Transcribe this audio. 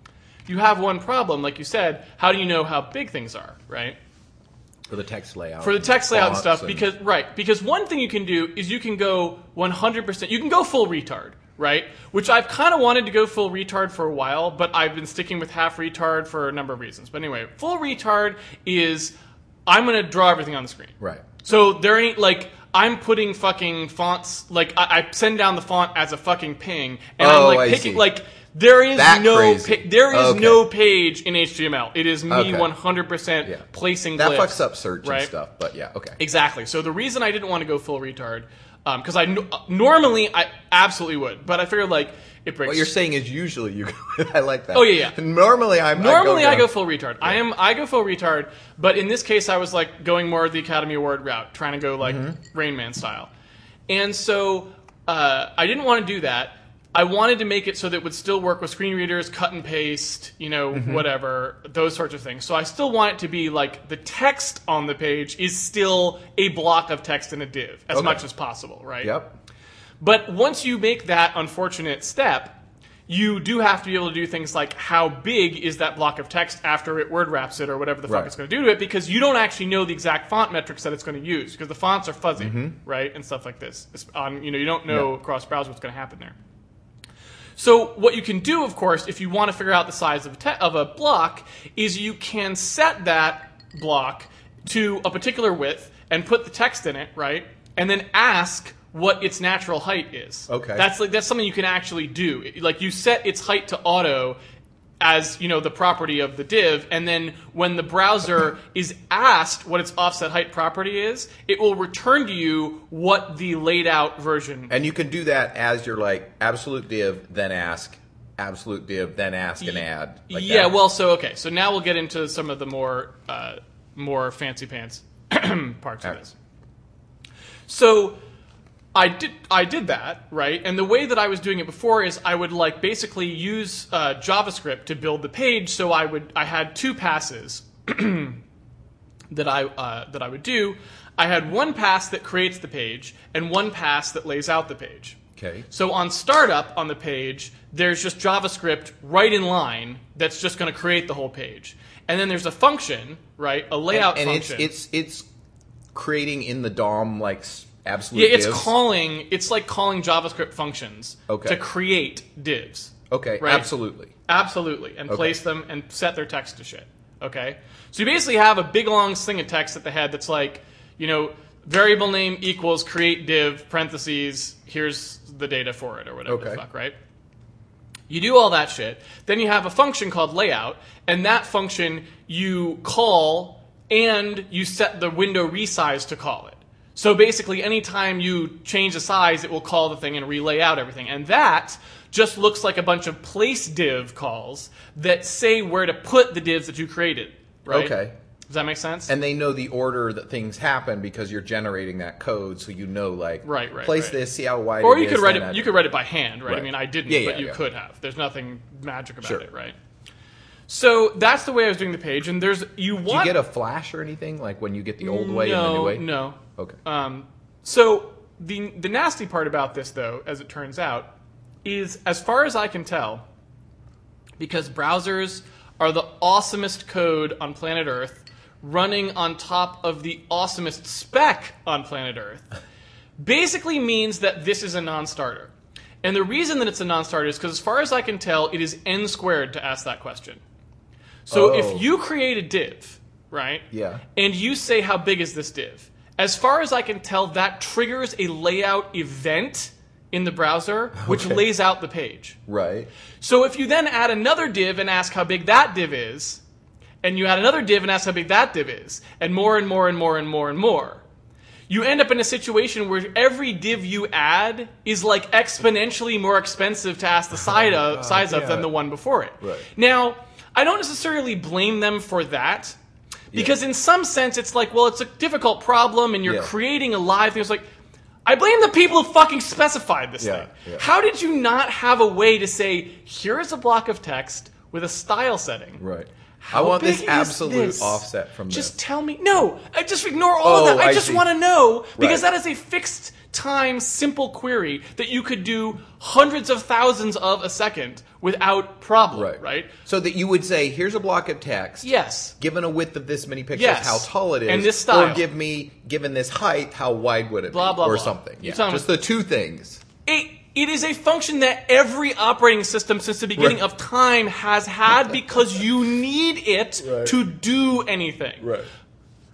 you have one problem, like you said. How do you know how big things are, right? For the text layout. For the text layout and stuff, because right, because one thing you can do is you can go 100%. You can go full retard, right? Which I've kind of wanted to go full retard for a while, but I've been sticking with half retard for a number of reasons. But anyway, full retard is I'm going to draw everything on the screen. Right. So there ain't like I'm putting fucking fonts like I, I send down the font as a fucking ping, and Oh, I'm I like picking see. like there is That no pa- there is Okay. no page in HTML. It is me Okay. 100% Yeah. placing That glyphs, fucks up search right? and stuff, but yeah, okay. Exactly. So the reason I didn't want to go full retard, because I no- normally I absolutely would, but I figured like it breaks. What you're saying is usually you. I like that. Oh, yeah, yeah. Normally I'm. Normally I down- go, full retard. I am I go full retard, but in this case I was like going more the Academy Award route, trying to go like Mm-hmm. Rain Man style. And so uh, I didn't want to do that. I wanted to make it so that it would still work with screen readers, cut and paste, you know, Mm-hmm. whatever, those sorts of things. So I still want it to be like the text on the page is still a block of text in a div as Okay. much as possible, right? Yep. But once you make that unfortunate step, you do have to be able to do things like how big is that block of text after it word wraps it or whatever the fuck Right. it's going to do to it because you don't actually know the exact font metrics that it's going to use because the fonts are fuzzy, right, and stuff like this. It's on you know you don't know Mm-hmm. Yeah. across browser what's going to happen there. So what you can do, of course, if you want to figure out the size of a, te- of a block, is you can set that block to a particular width and put the text in it, right? And then ask what its natural height is. Okay. That's like that's something you can actually do. Like you set its height to auto as you know the property of the div and then when the browser is asked what its offset height property is it will return to you what the laid out version And you can do that as you're like absolute div, then ask, absolute div, then ask and add. Like yeah, that. well, so okay, so now we'll get into some of the more uh, more fancy pants parts of this. So I did I did that right, and the way that I was doing it before is I would like basically use uh, JavaScript to build the page. So I would I had two passes that I uh, that I would do. I had one pass that creates the page and one pass that lays out the page. Okay. So on startup on the page, there's just JavaScript right in line that's just going to create the whole page. And then there's a function, right? A layout and function. it's it's it's creating in the DOM like absolute. yeah, it's divs. calling. It's like calling JavaScript functions Okay. to create divs. Okay, right? absolutely. Absolutely, and place them and set their text to shit. Okay, so you basically have a big long string of text at the head that's like, you know, variable name equals create div parentheses. Here's the data for it or whatever the Okay. fuck, right? You do all that shit. Then you have a function called layout, and that function you call and you set the window resize to call it. So basically, anytime you change the size, it will call the thing and relay out everything. And that just looks like a bunch of place div calls that say where to put the divs that you created. Right? Okay. Does that make sense? And they know the order that things happen because you're generating that code, so you know like Right, right, place right. this, see how wide. It is. Or you could write it. You could write it by hand, right? I mean, I didn't, Yeah, but you yeah. could have. There's nothing magic about Sure. it, right? So that's the way I was doing the page, and there's you Do you get a flash or anything like when you get the old way no, and the new way? No, Okay. Um, so the the nasty part about this, though, as it turns out, is as far as I can tell, because browsers are the awesomest code on planet Earth, running on top of the awesomest spec on planet Earth, basically means that this is a non-starter. And the reason that it's a non-starter is because, as far as I can tell, it is n squared to ask that question. So Oh. if you create a div, right? Yeah. And you say how big is this div? As far as I can tell, that triggers a layout event in the browser, which Okay. lays out the page. Right. So if you then add another div and ask how big that div is, and you add another div and ask how big that div is, and more and more and more and more and more, you end up in a situation where every div you add is like exponentially more expensive to ask the side of, uh, size of yeah. than the one before it. Right. Now, I don't necessarily blame them for that. Because in some sense, it's like, well, it's a difficult problem, and you're Yeah. creating a live thing. It's like, I blame the people who fucking specified this Yeah, thing. yeah. How did you not have a way to say, here is a block of text with a style setting? Right. How I want this absolute this? offset from Just this. tell me. No, I just ignore all Oh, of that. I, I just want to know because Right. that is a fixed time, simple query that you could do hundreds of thousands of a second without problem. Right. Right. So that you would say, here's a block of text. Yes. Given a width of this many pixels, Yes. how tall it is, And this style. or give me, given this height, how wide would it Blah, be, blah, or blah. something. You're Yeah, just the two things. It, it is a function that every operating system since the beginning Right. of time has had because you need it Right. to do anything.